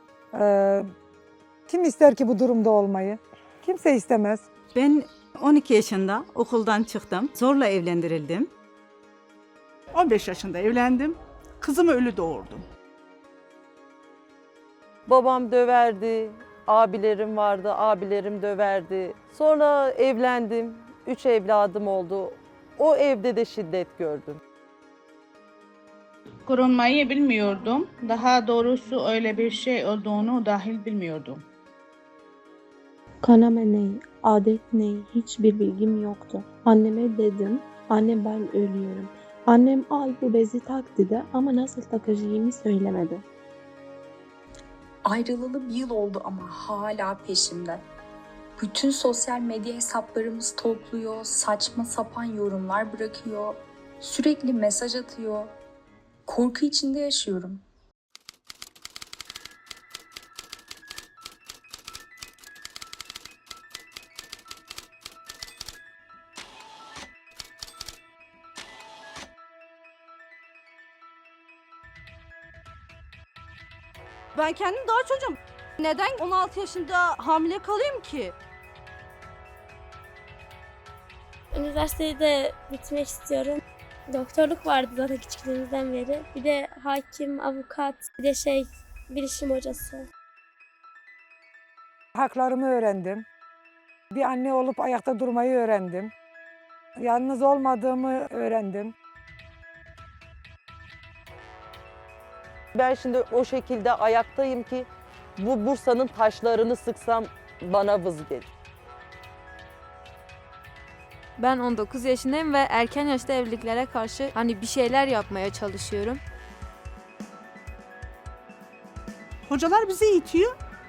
Ee, kim ister ki bu durumda olmayı? Kimse istemez. Ben 12 yaşında okuldan çıktım. Zorla evlendirildim. 15 yaşında evlendim. Kızımı ölü doğurdum. Babam döverdi, abilerim vardı, abilerim döverdi. Sonra evlendim, üç evladım oldu. O evde de şiddet gördüm. Korunmayı bilmiyordum. Daha doğrusu öyle bir şey olduğunu dahil bilmiyordum. Kanama ne, adet ne hiçbir bilgim yoktu. Anneme dedim, anne ben ölüyorum. Annem al bu bezi tak dedi ama nasıl takacağımı söylemedi. Ayrılalı bir yıl oldu ama hala peşimde. Bütün sosyal medya hesaplarımı topluyor, saçma sapan yorumlar bırakıyor, sürekli mesaj atıyor. Korku içinde yaşıyorum. Ben kendim daha çocuğum. Neden 16 yaşında hamile kalayım ki? Üniversiteyi de bitmek istiyorum. Doktorluk vardı zaten küçüklüğümüzden beri. Bir de hakim, avukat, bir de şey bilişim hocası. Haklarımı öğrendim. Bir anne olup ayakta durmayı öğrendim. Yalnız olmadığımı öğrendim. Ben şimdi o şekilde ayaktayım ki bu Bursa'nın taşlarını sıksam bana vız gelir. Ben 19 yaşındayım ve erken yaşta evliliklere karşı hani bir şeyler yapmaya çalışıyorum. Hocalar bizi itiyor.